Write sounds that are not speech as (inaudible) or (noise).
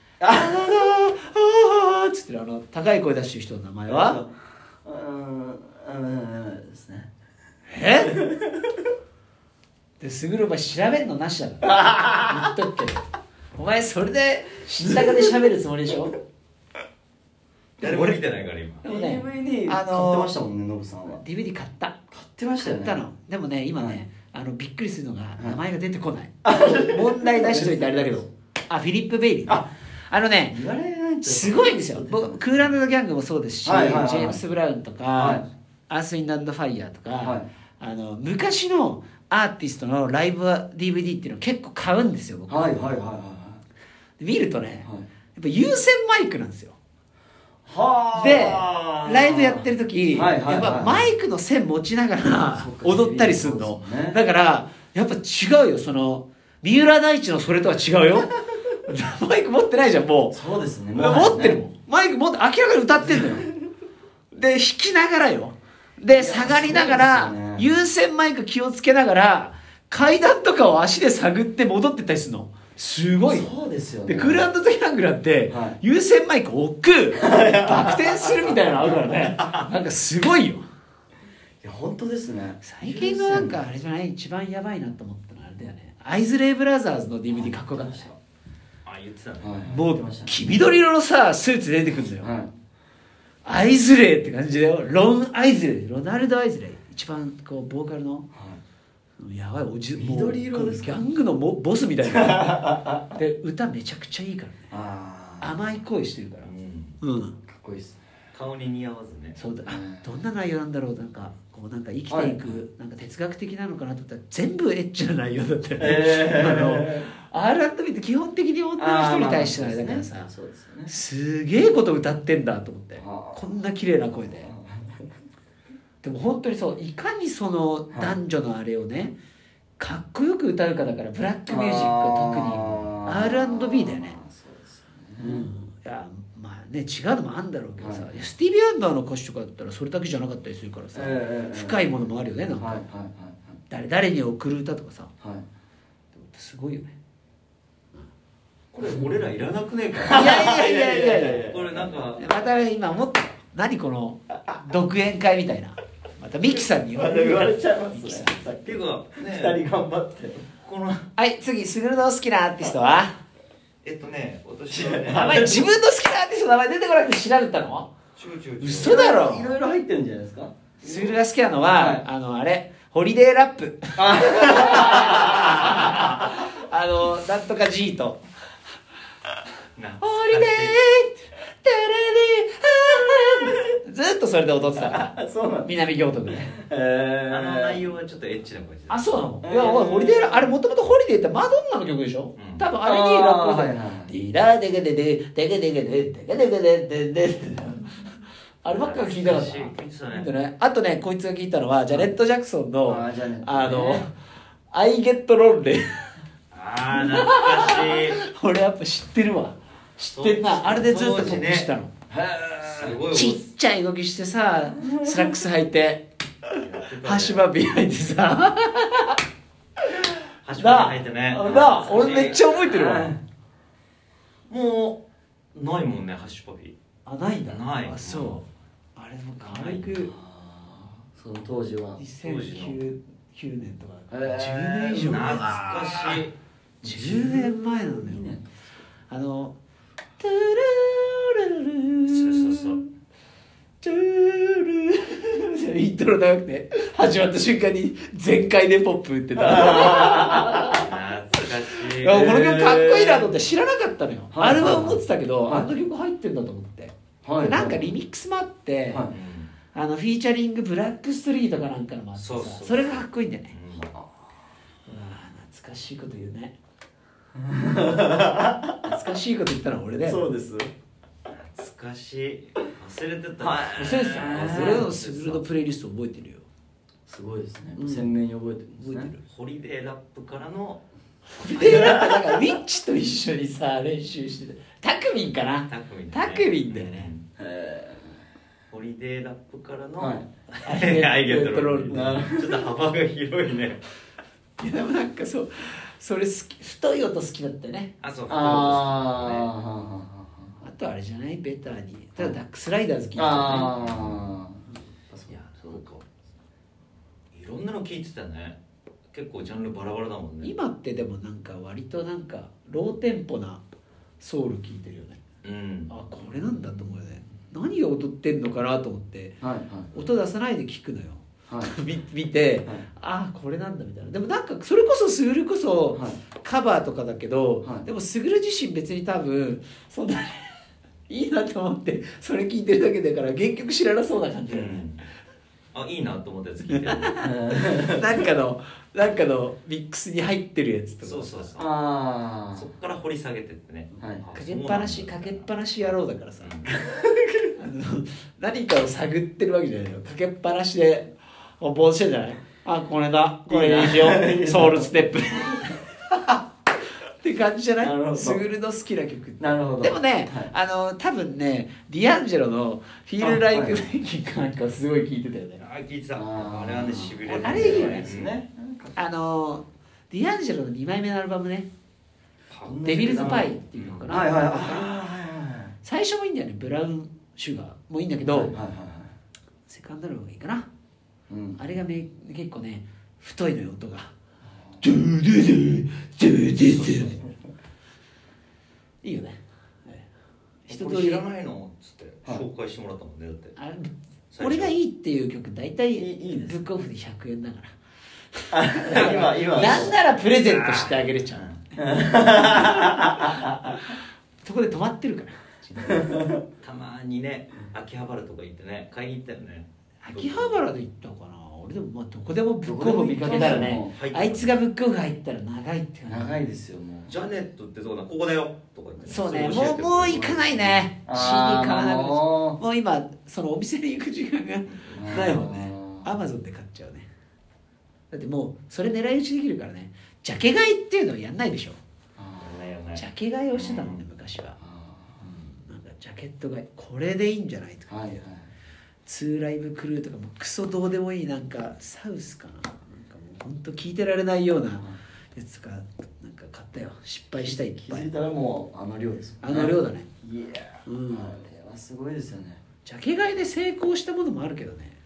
ああららあーあーっつってるあの高い声出してる人の名前はうんうんですねえ (laughs) ですぐるお前調べるのなしだから言っとくけどお前それで知ったかで喋るつもりでしょ誰も見てないから今でもね DVD あ買のーってましたもんねノブさんは DVD 買った買ってましたよ買っねたのでもね今はいねあのびっくりするのがい名前が出てこない問題出しといてあれだけどあフィリップ・ベイリーねああのね言われないとすごいんですよ僕クーランドギャングもそうですし、はいはいはいジェームス・ブラウンとか、はいアース・ウィンド・アンド・ファイヤーとか、はいあの昔のアーティストのライブ DVD っていうのを結構買うんですよ僕、はいはいはいはいはい見るとね、はいやっぱ有線マイクなんですよはであライブやってる時、はいはいはいやっぱマイクの線持ちながらそうか踊ったりするの、そうですねだからやっぱ違うよその三浦大知のそれとは違うよ (laughs) マイク持ってないじゃんもうそうですね持ってるもん、マイク持って明らかに歌ってんのよで弾きながらよでや下がりながら、そうですよね有線マイク気をつけながら階段とかを足で探って戻ってったりするのすごいよそうですよねでクールアンドザキャングラーって、はい有線マイク置 (laughs) くバク転するみたいなのあるからねなんかすごいよいや本当ですね最近のなんかあれじゃない一番やばいなと思ったのはあれだよねアイズレイブラザーズの DVD かっこよかったねあ言ってたねも言ってうましたね黄緑色のさスーツ出てくるんだよ、はいアイズレイって感じだよロン・アイズレイロナルド・アイズレイ一番こうボーカルのやばいおじもう緑色ですかこうギャングのボボスみたいなで歌めちゃくちゃいいからねああ甘い声してるからうんうんかっこいいですね顔に似合わずねそうだあうんどんな内容なんだろうなんかこうなんか生きていく、はなんか哲学的なのかなと思ったら全部エッチな内容だったよね、えあの R&B って基本的に女の人に対してのあれだからさ、そうですよねすげえこと歌ってんだと思ってあーこんな綺麗な声ででも本当にそういかにそのい男女のあれをねかっこよく歌うかだからブラックミュージックは特に R&B だよね、そうですうん、いやまあね、違うのもあんだろうけどさ、スティービー・アンダーの歌詞とかだったらそれだけじゃなかったりするからさ、ええ深いものもあるよねなんか、はいはい誰誰に送る歌とかさはいはいすごいよねこれ俺らいらなくねえいかやいやいやいやいやいやこれなんかまた今思ったよ何この独演会みたいなまたミキさんに言わまだれ言わるれちゃいますねさっきていうか二ね人頑張ってこのはい次スグルの好きなアーティストはえっと (laughs) ね私はね名前自分の好きなアーティストの名前出てこなくて調べたのちゅうちゅうちゅう嘘だろいろいろ入ってるんじゃないですかスグルが好きなのははいあのあれホリデーラップ (laughs) あのなんとか G とな「ホリデーテレビ」ずっとそれで踊ってたから (laughs) あそうなんだ南行徳でえあーの内容はちょっとエッチな感じあそうなの、いやえーおいホリデーラあれもともとホリデーってマドンナの曲でしょ、うん多分あれにラップをあーはいはいディラデゲデデデゲデゲデデゲデゲデデデあればっか聞いたかった聞いてたねほんとねあとねこいつが聞いたのはジャネット・ジャクソンのあージャネットねあの「I get lonely ああ懐かし」俺やっぱ知ってるわ知ってんなあれでずっとポップしたの、いすごいちっちゃい動きしてさスラックス履いて端橋場ビ履いてさ端な場あ、入ってねなあ俺めっちゃ覚えてるわはいもうないもんねハッシュパピあないんだないあそうあれも軽くあーその当時は2009年とかへ10年以上ーー懐前かしい10年前なのよあの「トゥルルルルそうそうそうトゥルルル」イントロ長くて始まった瞬間に全開でポップ打ってた懐かしいいやこの曲かっこいいなと思って知らなかったのよはいアルバム持ってたけどはいあの曲入ってんだと思ってはいでなんかリミックスもあってはいあのフィーチャリングブラックストリートかなんかのもあってさそうそうそれがかっこいいんだよねうんうわー懐かしいこと言うね懐かしいこと言ったのは俺だよそうです懐かしい忘れてたはいそうですねそれのスグルのプレイリスト覚えてるよすごいですね、うん鮮明に覚えてるんですね覚えてるホリデーラップからのでなんかなんかウィッチと一緒にさ練習してたタクミンかなタクミンタクミンだよねうんへホリデーラップからーの (laughs) は (laughs) いアイゲットロールなるちょっと幅が広いねいやでもなんかそうそれ好き太い音好きだったよねあそうああとあれじゃないベターにただダックスライダーズ聞いーてたよねああいやそうかいろんなの聞いてたね結構ジャンルバラバラだもんね今ってでもなんか割となんかローテンポなソウル聞いてるよねうんあこれなんだと思うよね何が踊ってんのかなと思ってはいはい音出さないで聞くのよ (laughs) はい見見てはいああこれなんだみたいなでもなんかそれこそスグルこそはいカバーとかだけど、はいでもスグル自身別に多分そんな (laughs) いいなと思ってそれ聞いてるだけだから原曲知らなそうな感じうだよねんあいいなと思ったやつ聞いて (laughs) るなんかのなんかのミックスに入ってるやつとかそうそうそうあそっから掘り下げてってねはいあかけっぱなしそうかんだけっぱなし野郎だからさうんあの何かを探ってるわけじゃないよかけっぱなしでぼーっとしてんじゃないあこれだこれにしようソウルステップ (laughs) って感じじゃなるほないどスグルの好きな曲ってあなるほどでもね、はいあの多分ねディアンジェロの「フィール・ライク・メイキング」なんかすごい聴いてたよねあ聞いてたあーあれはねしびれるあれいいよそうねですねなんかあのディアンジェロの2枚目のアルバムねう「んデビルズ・パイ」っていうのかな、はいはいはいは最初もいいんだよね「ブラウン・シュガー」もいいんだけいど、はいはいはいセカンドアルバムがいいかなうんあれがめ結構ね太いのよ音がドゥドゥドゥドゥドゥドゥいいよねはい一こ通れ知りらないのっつってはい紹介してもらったもんねだってあ最初俺がいいっていう曲大体いいいいですブックオフで100円だから今今なんならプレゼントしてあげれちゃうそこで止まってるからたまにね秋葉原とか行ってね買いに行ったよね秋葉原で行ったのかな俺でもまあどこでもブックオフ見かけたらねどこでも行きますよあいつがブックオフ入ったら長いって感長いですよもうジャネットってどうなのここだよとか言って、じそうねもう教えてくれてもう行かないね CD 買わなくなっちゃうあもう今そのお店に行く時間がーないもんねアマゾンで買っちゃうねだってもうそれ狙い撃ちできるからねジャケ買いっていうのをやんないでしょあやんないやんないジャケ買いをしてたもんね昔はーあなんかやっジャケットがこれでいいんじゃないとかはいはいツーライブクルーとかもうクソどうでもいいなんかサウスかななんかもうほんと聞いてられないようなやつとかなんか買ったよ失敗したいっ気ぱづいいたらもうあの量ですあの量だねいやー、うんあれはすごいですよねジャケ買いで成功したものもあるけどね